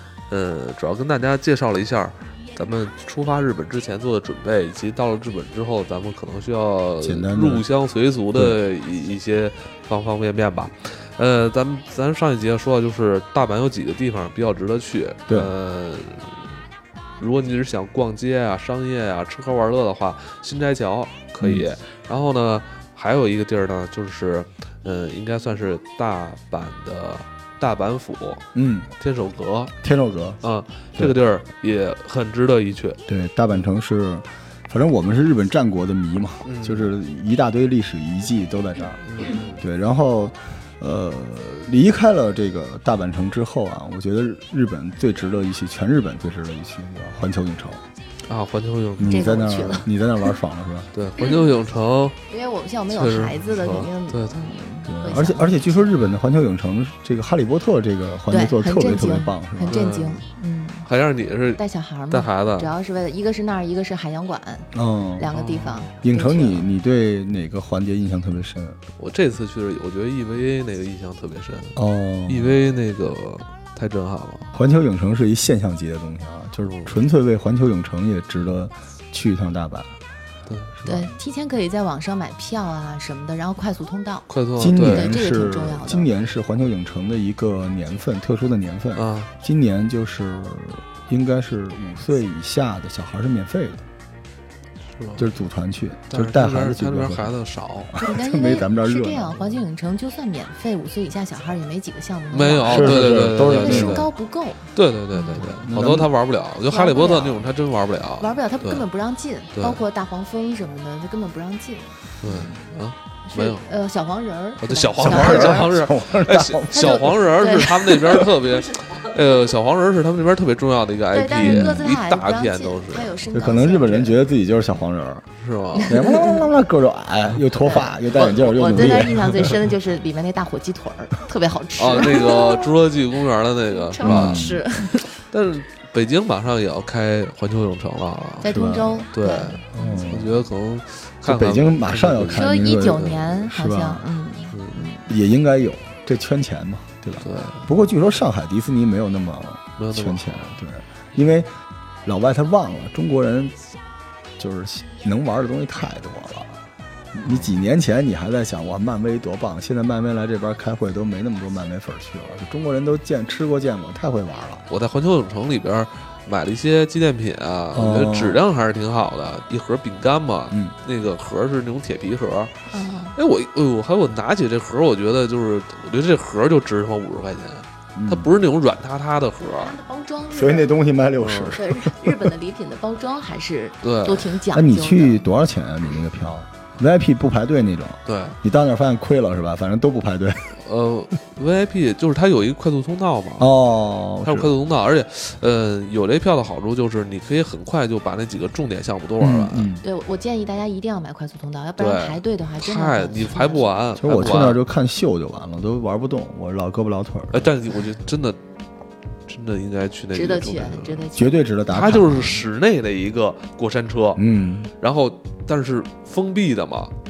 呃，主要跟大家介绍了一下咱们出发日本之前做的准备，以及到了日本之后，咱们可能需要简单的入乡随俗的一一些方方面面吧。呃，咱们咱上一节说到，就是大阪有几个地方比较值得去。对呃，如果你是想逛街啊、商业啊、吃喝玩乐的话，新斋桥可以。然后呢，还有一个地儿呢，就是嗯，应该算是大阪的大阪府嗯，天守阁天守阁，啊，对这个地儿也很值得一去。对，大阪城是，反正我们是日本战国的迷嘛，嗯就是一大堆历史遗迹都在这儿。嗯对，然后，呃，离开了这个大阪城之后啊，我觉得日日本最值得一去，全日本最值得一去的环球影城。嗯啊，环球影城，你在那这个我去了儿，你在那儿玩爽了是吧？对，环球影城因为我们像我们确实有孩子的，不肯错定对对对会，而且想而且据说日本的环球影城，这个《哈利波特》这个环节做的对特别很震特别惊棒，是吧很？震惊。嗯，还让你是带小孩儿带嘛，孩子哦主，要是为了一个是那儿，一个是海洋馆，嗯，两个地方。影城都去你了你对哪个环节印象特别深？我这次去的，我觉得 EVA 那个印象特别深哦， ，EVA 那个太震撼了。环球影城是一现象级的东西啊，就是纯粹为环球影城也值得去一趟大阪。对，是吧对，提前可以在网上买票啊什么的，然后快速 通道。快速今对年这个挺是重要的今年是环球影城的一个年份，特殊的年嗯份。啊，今年就是应该是五岁以下的小孩是免费的，是吧就是组团去，就但是带他那孩边子去他比那较边合适。孩子 少，应该就没咱们这儿是热这闹样，环球影城就算免费，五岁以下小孩儿也没几个项目能没有，玩是对是对对，对都是因对哦为那身个高不够，对对对对对，好多他玩不了。我觉得哈利波特那种他真玩不了。玩不了，他根对本不让进，对包括大黄蜂什么的，他根本不让进。对啊，是没有哦呃，小黄人儿对是小吧，黄人人儿小黄人人儿儿哎，大小小黄人儿是他们那边特别，呃，小黄人儿是他们那边特别重要的一个对，但是各自 IP，的一孩子不大让片进都他是，有身就高可能日本人得觉得自己就是小黄人 儿，是吗？对哇啦啦啦个儿矮，又头发，又戴眼镜，又 我努对力他。印象最深的就是里面那大火鸡腿儿，特别好吃， 啊，那个侏罗纪公园的那个是超好吧？吃。但是北京马上也要开环球影城了啊，在通州，对，我嗯觉得可能就看看北京马上要看开，说你一九说年是好吧像，嗯，也应该有，这圈钱嘛，对吧？对，不过据说上海迪士尼没有那么没有那圈么钱，对，因为老外他忘了中国人就是能玩的东西太多了。你几年前你还在想哇漫威多棒，现在漫威来这边开会都没那么多漫威粉儿去了，就中国人都见吃过见过，太会玩了。我在环球影城里边买了一些纪念品啊，我觉得质量还是挺好的，一盒饼干嘛，哦嗯，那个盒儿是那种铁皮盒儿。啊哎，我哎呦，还有我拿起这盒儿，我觉得就是，我觉得这盒儿就值他妈五十块钱，它嗯不是那种软塌塌的盒儿。它的包装，所以那东西卖六十。 对日本的礼品的包装还是都对挺讲那究的。你去多少钱啊？你那个票？VIP 不排队那种，对，你到那儿发现亏了是吧？反正都不排队。呃，VIP 就是它有一个快速通道嘛，哦，它有是快速通道，而且，呃，有这票的好处就是你可以很快就把那几个重点项目都玩完。嗯嗯对，我建议大家一定要买快速通道，要不然对排队的哎话，真的太很你排不。完，其实我排去不那完儿就看秀就完了，都玩不动，我老胳膊老腿儿哎，的，但是我觉得真的，真的应该去那个值得重去点项，目值得去。绝对值得打卡。它就是室内的一个过山车，嗯，然后但是封闭的嘛，